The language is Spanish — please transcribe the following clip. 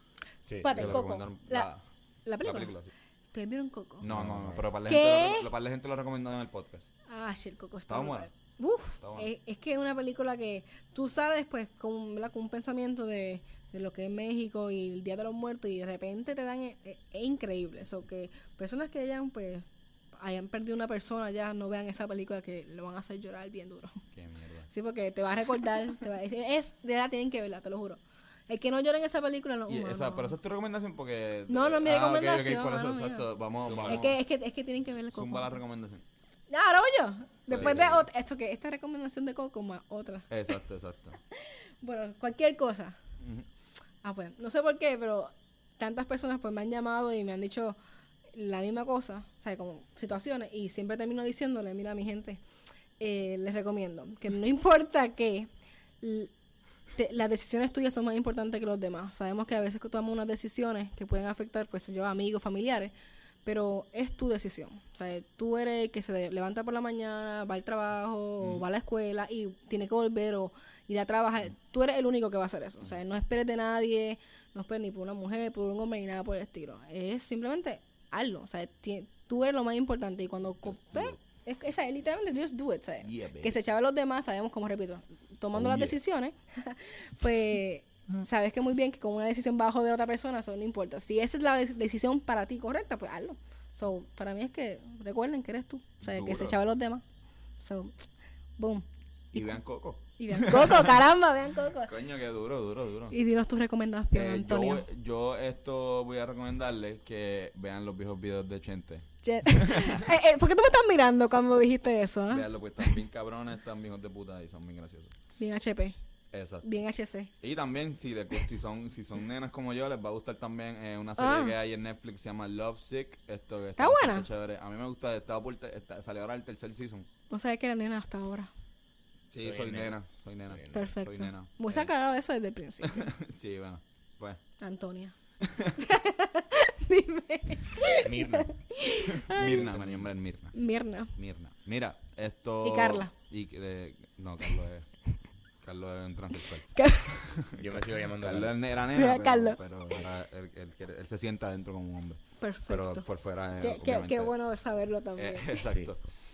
Sí. Espérate, que lo Coco. recomendaron- La, la película. sí. ¿Ustedes vieron Coco? No, no, no. Pero para la, ¿Qué? gente, lo, para la gente lo recomendó en el podcast. Ah, shit, Coco está Estaba brutal. Uf, Estaba buena. es, es que es una película que tú sabes, pues, con, ¿verdad? con un pensamiento de, de lo que es México y el Día de los Muertos, y de repente te dan. Es, es- es increíble. Eso que personas que hayan, pues, hayan perdido una persona ya no vean esa película que lo van a hacer llorar bien duro. Qué mierda. Sí, porque te va a recordar. te va a decir, es, de verdad tienen que verla, te lo juro. El que no llora en esa película no es Y humano. esa, pero esa es tu recomendación porque. Oh, No, no es mi Ah, ok, ok, recomendación, por eso, mano mía. exacto. Vamos, vamos. es, que, es, que, es que tienen que verla. Zumba la Coco. recomendación. Ya, ahora voy yo. Después Sí, de sí. ot- esto que esta recomendación de Coco más otra. Exacto, exacto. Bueno, cualquier cosa. Ujú. Ah, pues, no sé por qué, pero tantas personas pues me han llamado y me han dicho la misma cosa, o sea, como situaciones, y siempre termino diciéndole, mira, mi gente, eh, les recomiendo que no importa que las decisiones tuyas son más importantes que los demás. Sabemos que a veces que tomamos unas decisiones que pueden afectar, pues, yo, a amigos, familiares, pero es tu decisión. O sea, tú eres el que se levanta por la mañana, va al trabajo, o va a la escuela y tiene que volver o ir a trabajar. Tú eres el único que va a hacer eso. O sea, no esperes de nadie, no esperes ni por una mujer, por un hombre, ni nada por el estilo. Es simplemente hazlo. O sea, ti- tú eres lo más importante y cuando... co- do it. Es, es, es literalmente just do it, ¿sabes? Yeah, que baby. se echaba a los demás, sabemos, como repito, tomando Oh, las yeah. Ah. decisiones, pues sabes que muy bien que con una decisión bajo de la otra persona, eso no importa. Si esa es la de- decisión para ti correcta, pues hazlo. So, para mí es que recuerden que eres tú, o sea, que Duro. se echaba a los demás. So, boom. Y vean Coco. Y vean Coco, caramba, vean Coco. Coño, que duro, duro, duro. Y dinos tu recomendación, Eh, Antonio. yo, yo esto voy a recomendarles que vean los viejos videos de Chente. Ye- Eh, eh, ¿Por qué tú me estás mirando cuando dijiste eso? ah? Veanlo, pues están bien cabrones, están bien hijos de puta y son bien graciosos. Bien HP, Exacto. bien HC. Y también, si, les gust- si, son, si son nenas como yo, les va a gustar también eh, una serie Ah. que hay en Netflix se llama Love Sick. Esto que ¿Está buena? bastante chévere. A mí me gusta, estaba por te- está- salió ahora el tercer season. No sabía que era nena hasta ahora. Sí, Estoy soy en nena. nena. soy nena. Estoy en Perfecto. Soy nena. Pues Eh, aclarado eso desde el principio. sí, bueno. Pues, Antonia. Dime. Mirna. Mirna, mi nombre es Mirna. Mirna. Mirna. Mira, esto. Y Carla. y, eh, no, Carlos es. Carlos es un transexual. Yo me sigo llamando. Carlos Carla. era Mira, nena. Carlos. Pero, pero ahora él, él quiere- él se sienta adentro como un hombre. Perfecto. Pero por fuera. eh, qué, qué- qué obviamente, bueno saberlo también. Eh, exacto.